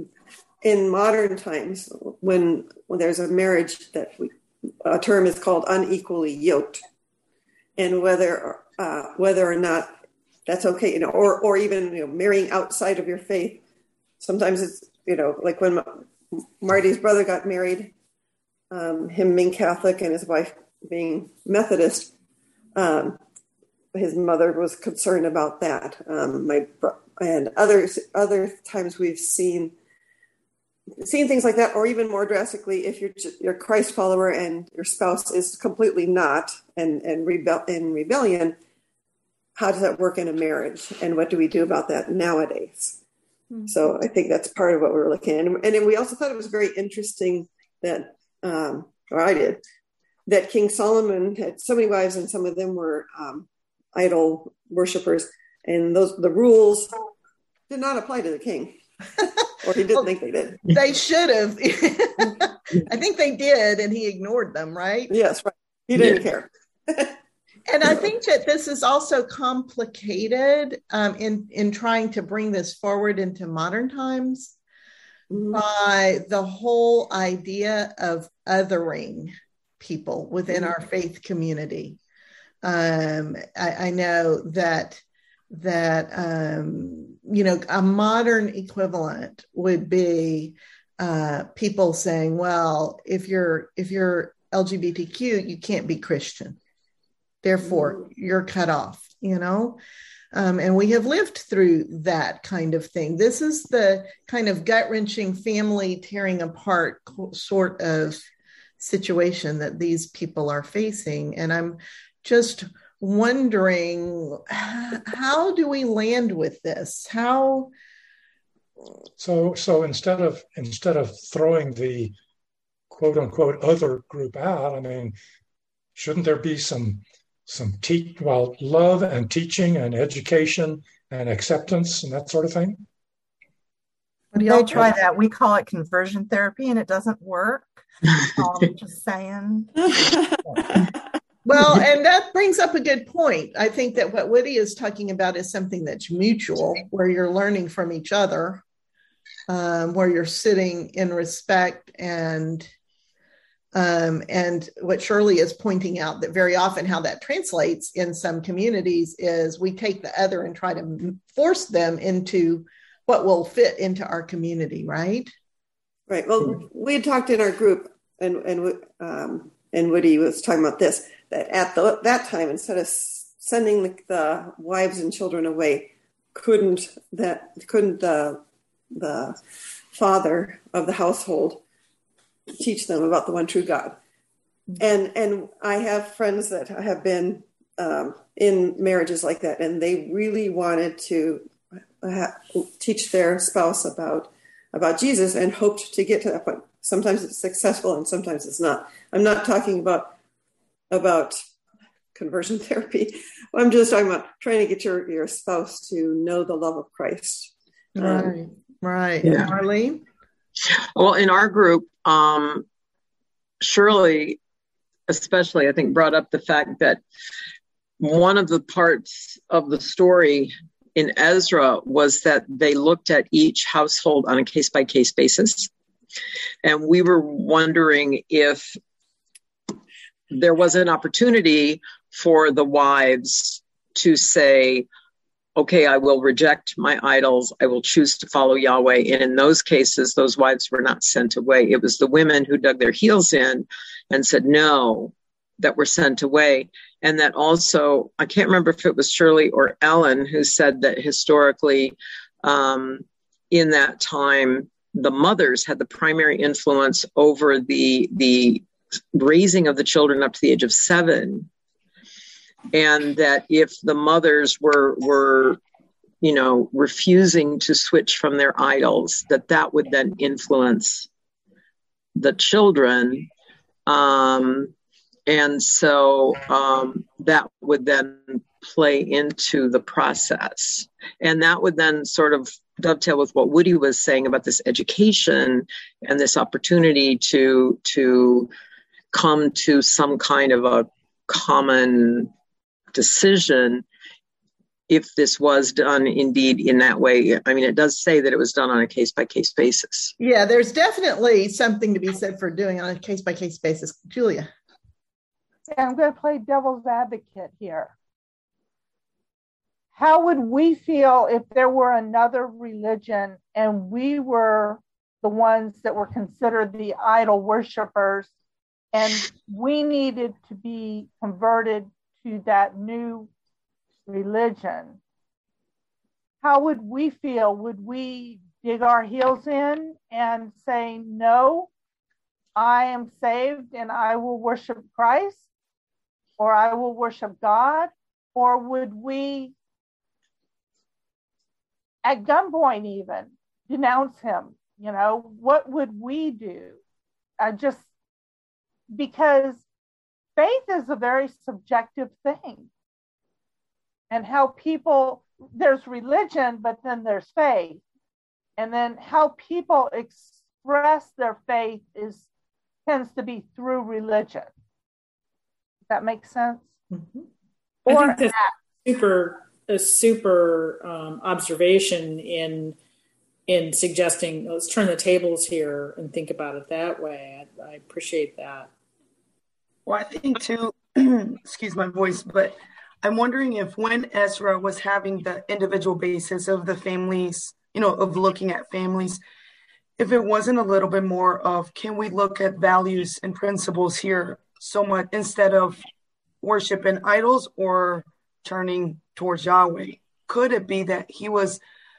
in modern times, when, when there's a marriage that we, a term is called unequally yoked, and whether uh, whether or not that's okay, you know, or or even you know, marrying outside of your faith sometimes it's you know like when Marty's brother got married, um, him being Catholic and his wife being Methodist. Um, his mother was concerned about that. Um, my and other other times we've seen seen things like that, or even more drastically, if you're you're a Christ follower and your spouse is completely not and and rebel in rebellion, how does that work in a marriage, and what do we do about that nowadays? Mm-hmm. So I think that's part of what we were looking at. And, and then we also thought it was very interesting that, um, or I did, that King Solomon had so many wives and some of them were um, idol worshippers. And those the rules did not apply to the king. or he didn't well, think they did. They should have. I think they did, and he ignored them, right? Yes, right. He didn't yeah. care. and I think that this is also complicated um, in in trying to bring this forward into modern times mm-hmm. by the whole idea of othering people within mm-hmm. our faith community. Um, I, I, know that that um, you know a modern equivalent would be uh, people saying, "Well, if you're if you're LGBTQ, you can't be Christian." Therefore, mm. you're cut off, you know? Um, and we have lived through that kind of thing. This is the kind of gut wrenching family tearing apart sort of situation that these people are facing. And I'm just wondering how do we land with this? How? So, so instead of instead of throwing the quote unquote other group out, I mean, shouldn't there be some some te- well love and teaching and education and acceptance and that sort of thing? They try that. We call it conversion therapy, and it doesn't work. um, just saying. well, and that brings up a good point. I think that what Woody is talking about is something that's mutual, where you're learning from each other, um, where you're sitting in respect and um, and what Shirley is pointing out that very often how that translates in some communities is we take the other and try to force them into what will fit into our community, right? Right. Well, we had talked in our group, and and um, and Woody was talking about this that at the, that time, instead of sending the, the wives and children away, couldn't that couldn't the the father of the household teach them about the one true God. And and I have friends that have been um, in marriages like that, and they really wanted to ha- teach their spouse about about Jesus and hoped to get to that point. Sometimes it's successful, and sometimes it's not. I'm not talking about about conversion therapy. I'm just talking about trying to get your your spouse to know the love of Christ. Right, um, right. Yeah. Marlene. Well, in our group, um, Shirley, especially, I think, brought up the fact that one of the parts of the story in Ezra was that they looked at each household on a case by case basis. And we were wondering if there was an opportunity for the wives to say, okay, I will reject my idols. I will choose to follow Yahweh. And in those cases, those wives were not sent away. It was the women who dug their heels in and said no that were sent away. And that also, I can't remember if it was Shirley or Ellen who said that historically, um, in that time, the mothers had the primary influence over the the raising of the children up to the age of seven and that if the mothers were were you know refusing to switch from their idols that that would then influence the children. Um, and so um, that would then play into the process. And that would then sort of dovetail with what woody was saying about this education and this opportunity to to come to some kind of a common decision if this was done indeed in that way. I mean, it does say that it was done on a case by case basis. Yeah, there's definitely something to be said for doing it on a case by case basis. Julia. Yeah, I'm going to play devil's advocate here. How would we feel if there were another religion and we were the ones that were considered the idol worshippers and we needed to be converted to that new religion, how would we feel? Would we dig our heels in and say, No, I am saved and I will worship Christ, or I will worship God? Or would we, at gunpoint, even denounce him? You know, what would we do? I just because faith is a very subjective thing. And how people, there's religion, but then there's faith. And then how people express their faith is tends to be through religion. Does that make sense? Mm-hmm. Or I think that's super a super um, observation in in suggesting let's turn the tables here and think about it that way. I, I appreciate that. Well, I think too, excuse my voice, but I'm wondering if when Ezra was having the individual basis of the families, you know, of looking at families, if it wasn't a little bit more of can we look at values and principles here so much instead of worshiping idols or turning towards Yahweh? Could it be that he was,